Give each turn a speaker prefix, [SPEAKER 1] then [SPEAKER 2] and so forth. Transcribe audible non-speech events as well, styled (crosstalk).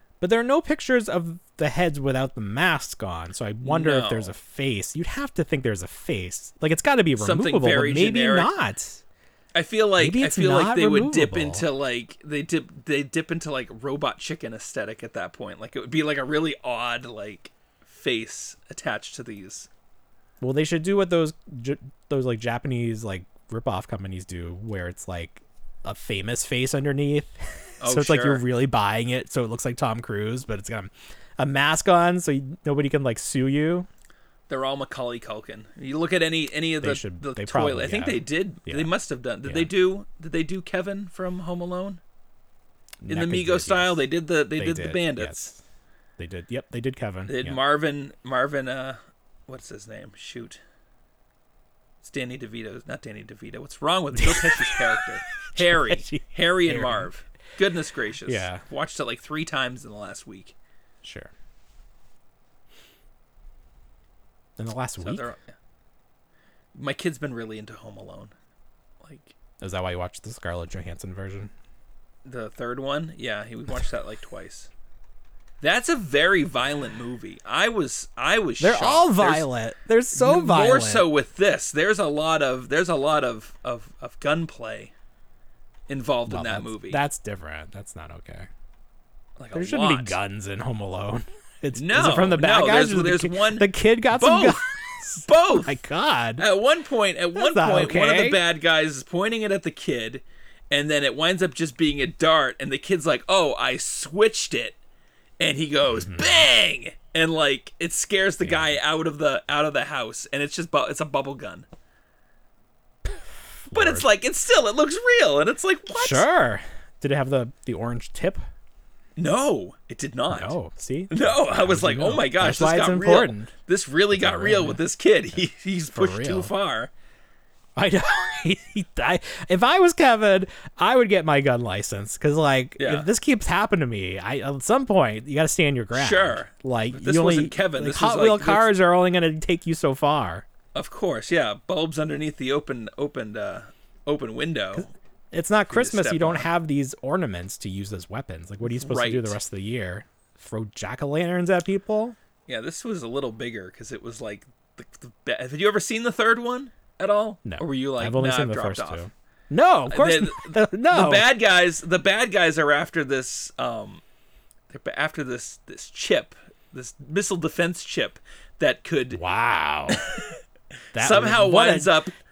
[SPEAKER 1] But there are no pictures of the heads without the mask on, so I wonder if there's a face. You'd have to think there's a face. Like it's got to be
[SPEAKER 2] Something
[SPEAKER 1] removable, but maybe
[SPEAKER 2] generic.
[SPEAKER 1] not.
[SPEAKER 2] I feel like I feel like they would dip into like they dip they dip into like robot chicken aesthetic at that point. Like it would be like a really odd like face attached to these.
[SPEAKER 1] Well, they should do what those J- those like Japanese like ripoff companies do, where it's like a famous face underneath. (laughs)
[SPEAKER 2] Oh,
[SPEAKER 1] so it's like you're really buying it, so it looks like Tom Cruise, but it's got a mask on, so you, nobody can like sue you.
[SPEAKER 2] They're all Macaulay Culkin. You look at any any of
[SPEAKER 1] They
[SPEAKER 2] the
[SPEAKER 1] should-
[SPEAKER 2] the
[SPEAKER 1] they
[SPEAKER 2] toy.
[SPEAKER 1] probably
[SPEAKER 2] I think
[SPEAKER 1] have.
[SPEAKER 2] they did.
[SPEAKER 1] Yeah.
[SPEAKER 2] They must have done. Did
[SPEAKER 1] Yeah.
[SPEAKER 2] they do? Did they do Kevin from Home Alone in the
[SPEAKER 1] NECA
[SPEAKER 2] Mego
[SPEAKER 1] did,
[SPEAKER 2] style?
[SPEAKER 1] yes.
[SPEAKER 2] They did the they, did, the bandits.
[SPEAKER 1] yes. They did. Yep, they did Kevin.
[SPEAKER 2] They did
[SPEAKER 1] yeah.
[SPEAKER 2] Marvin Marvin. Uh, what's his name? Shoot. It's Danny DeVito. Not Danny DeVito. What's wrong with Joe Pesci's character? (laughs) Harry. Harry and
[SPEAKER 1] Harry.
[SPEAKER 2] Marv. Goodness gracious.
[SPEAKER 1] Yeah.
[SPEAKER 2] Watched it like three times in the last week.
[SPEAKER 1] Sure. In the last
[SPEAKER 2] So
[SPEAKER 1] week,
[SPEAKER 2] My kid's been really into Home Alone. Like
[SPEAKER 1] is that why you watched the Scarlett Johansson version?
[SPEAKER 2] the third one, yeah, he we watched that like twice. That's a very violent movie. I was I was
[SPEAKER 1] They're
[SPEAKER 2] shocked.
[SPEAKER 1] all
[SPEAKER 2] There's-
[SPEAKER 1] violent. They're so violent.
[SPEAKER 2] More so with this. There's a lot of there's a lot of of, of gunplay involved
[SPEAKER 1] Well,
[SPEAKER 2] in that
[SPEAKER 1] that's-
[SPEAKER 2] movie.
[SPEAKER 1] That's different. That's not okay.
[SPEAKER 2] like
[SPEAKER 1] There shouldn't
[SPEAKER 2] lot.
[SPEAKER 1] be guns in Home Alone. (laughs) It's is
[SPEAKER 2] No,
[SPEAKER 1] it from the bad
[SPEAKER 2] no,
[SPEAKER 1] guys.
[SPEAKER 2] there's-
[SPEAKER 1] or the kid-
[SPEAKER 2] one-
[SPEAKER 1] The kid got some guns. (laughs)
[SPEAKER 2] Both.
[SPEAKER 1] My God.
[SPEAKER 2] At one point, at one
[SPEAKER 1] not
[SPEAKER 2] point, one of the bad guys is pointing it at the kid, and then it winds up just being a dart, and the kid's like, "Oh, I switched it," and he goes
[SPEAKER 1] Mm-hmm.
[SPEAKER 2] bang, and like it scares the guy out of the out of the house, and it's just bu- it's a bubble gun. But it's like it's still it looks real, and it's like what?
[SPEAKER 1] Sure. Did it have the the orange tip?
[SPEAKER 2] No, it did not.
[SPEAKER 1] No. See.
[SPEAKER 2] No, I was like,
[SPEAKER 1] you
[SPEAKER 2] oh my gosh,
[SPEAKER 1] That's
[SPEAKER 2] this
[SPEAKER 1] it's
[SPEAKER 2] got
[SPEAKER 1] important.
[SPEAKER 2] real. This really got
[SPEAKER 1] got
[SPEAKER 2] real
[SPEAKER 1] real,
[SPEAKER 2] with this kid. He (laughs) he's
[SPEAKER 1] For
[SPEAKER 2] pushed too far.
[SPEAKER 1] I know. (laughs) He, he, I, if I was Kevin, I would get my gun license because, like,
[SPEAKER 2] Yeah.
[SPEAKER 1] if this keeps happening to me, I at some point you got to stand your ground.
[SPEAKER 2] Sure.
[SPEAKER 1] Like,
[SPEAKER 2] But this
[SPEAKER 1] you only,
[SPEAKER 2] wasn't Kevin,
[SPEAKER 1] Like,
[SPEAKER 2] this
[SPEAKER 1] Hot Wheel
[SPEAKER 2] like, this-
[SPEAKER 1] cars are only going to take you so far.
[SPEAKER 2] Of course, yeah. Bulbs underneath the open opened uh open window.
[SPEAKER 1] It's not Christmas. You don't
[SPEAKER 2] on.
[SPEAKER 1] have these ornaments to use as weapons. Like, what are you supposed to do the rest of the year? Throw jack o' lanterns at people?
[SPEAKER 2] Yeah, this was a little bigger because it was like the, the ba- Have you ever seen the third one at all?
[SPEAKER 1] No.
[SPEAKER 2] Or were you like
[SPEAKER 1] I've only
[SPEAKER 2] nah,
[SPEAKER 1] seen
[SPEAKER 2] I've
[SPEAKER 1] the first
[SPEAKER 2] off.
[SPEAKER 1] two. No, of course
[SPEAKER 2] The- (laughs)
[SPEAKER 1] no.
[SPEAKER 2] The bad guys. The bad guys are after this. Um, They're after this this chip, this missile defense chip that could
[SPEAKER 1] Wow. (laughs) That
[SPEAKER 2] somehow
[SPEAKER 1] a-
[SPEAKER 2] winds up.